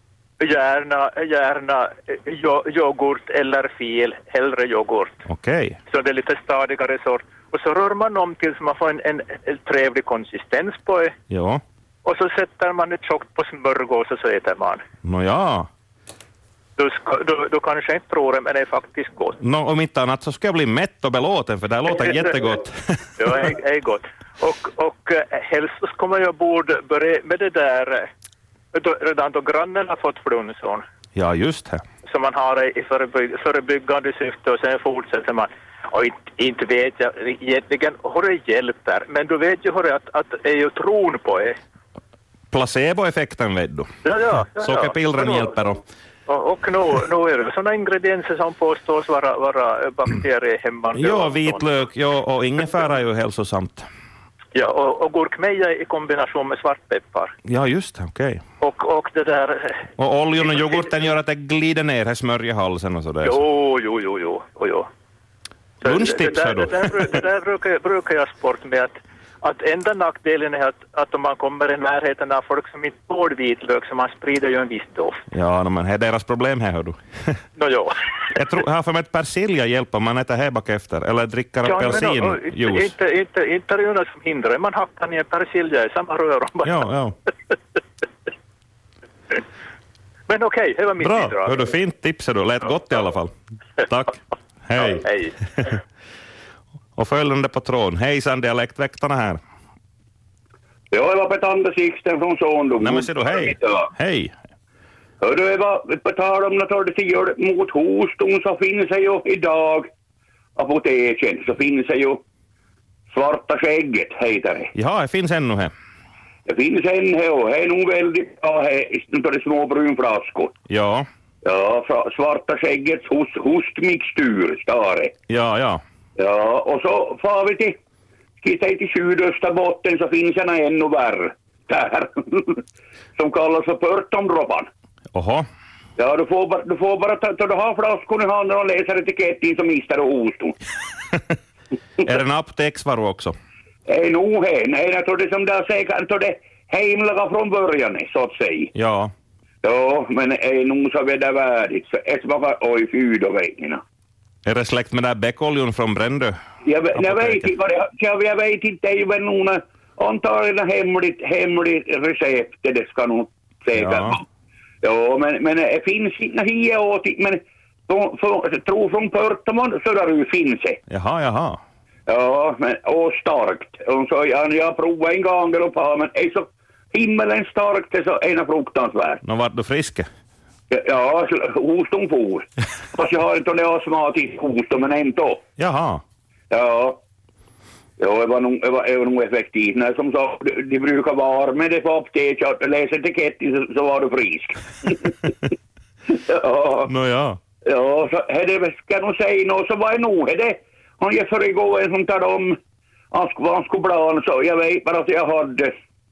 gärna, gärna eh, jo, yoghurt eller fil, hellre yoghurt. okej. Så det är lite stadigare sort. Och så rör man om tills man får en, en, en trevlig konsistens på det. Ja, Och så sätter man det tjockt på smörgås och så äter man. nå ja. Du, ska, du, du kanske inte tror det, men det är faktiskt gott. Nå, om inte annat så ska jag bli mätt och belåten för det här låter jättegott. Ja, det är- det är gott. Och, och eh, helst så ska man ju borde börja med det där eh, då, redan då grannen har fått flunson ja, just det. som man har i förebyg, förebyggande syfte och sen fortsätter man. Och inte, inte vet jag egentligen hur det hjälper, men du vet ju hur det är att, att det är ju tron på det. Placeboeffekten vet du. Ja, ja, ja, Sockerpillren ja. hjälper och Och, och nu, nu är det sådana ingredienser som påstås vara, vara bakteriehämmande. Ja, och sånt. vitlök ja, och ingefära är ju hälsosamt. Ja, och, och gurkmeja i kombination med svartpeppar. Ja, just det, okej. Och, och det där... eh, Och oljan och yoghurten gör att det glider ner, det smörjer halsen och sådär. Jo, jo, jo, jo, jo, jo. Så Lunchtips, det, där- sa du. det, där bru- det där brukar, jag- brukar jag sport med att, att enda nackdelen är att, att om man kommer i närheten av folk som inte tål vitlök så man sprider ju en viss doft. Ja, no, men det är deras problem här, hör du. Nå, ja. Jag tror, jag har för mig att persilja hjälper om man äter hebak efter, eller dricker Ja, men då, inte, apelsinjuice. inte, inte, inte är det ju något som hindrar. Man hackar ner persilja i samma rör. Ja, ja. Men okej, det var mitt Bra, bidrag. hör du, fint tips är du. Lät gott i alla fall. Tack. Hej. Ja, hej. Och följande på tråden. Hejsan, dialektväktarna här. Ja, det var Petter Sixten från Sondom. Nej men ser du, hej. Hej. Hör du, Eva, på tal om naturligtvis mot hoston så finns det ju idag apoteken, så finns det ju Svarta skägget heter det. Jaha, det finns ännu här. Det finns en här och det är nog väldigt bra här, i sånt där små brunflaskor. Ja, Ja, fra- Svarta skäggets host, hostmixtur, står det. ja, ja. Ja, och så far vi till, skissar till Sydösterbotten så finns det ännu värre. Där. Som kallas för pörtomroppan. Oho. Ja, du får bara, du får bara ta, ta, du har flaskor i handen och läser etiketten som mister du hoston. Är det en apoteksvaru också? Ej, nog här. Nej, jag tror det som där säkert, jag tror det hemliga från början, så att säga. Ja. Ja, men ej, nog så vedervärdigt. Så ett var för, oj, fy då vet ni. nå. Är det släkt med den där beckoljon från Brändö? Jag, ve- jag Apoteket. vet inte vad det, jag, jag vet inte, det är ju väl någon, eh, antagligen hemligt, hemligt recept, det ska nog säkert Ja. vara. Ja, men, men det finns inte här åt, men från, från, jag tror från Pörtomon så där ur finns det. Jaha, jaha. Ja, men, och starkt. Och så, jag, jag provade en gång, eller på, men det är så himmelen starkt, det är så ena fruktansvärt. Nå vart du frisk? Ja, sl- host hon får. Fast jag har inte den astmatisk host, men ändå. Jaha. Ja. Ja, det var nog, det var, det var nog effektivt. Nej, som sagt, det- det brukar vara med det på apoteket, att läs etiketten så, så var du frisk. ja. Nå ja. Ja, så är det ska jag nog säga något så var det nog är det. Han Jeffrey igår en som talade om han sk- vad han skulle bli han sa jag vet bara att jag hade.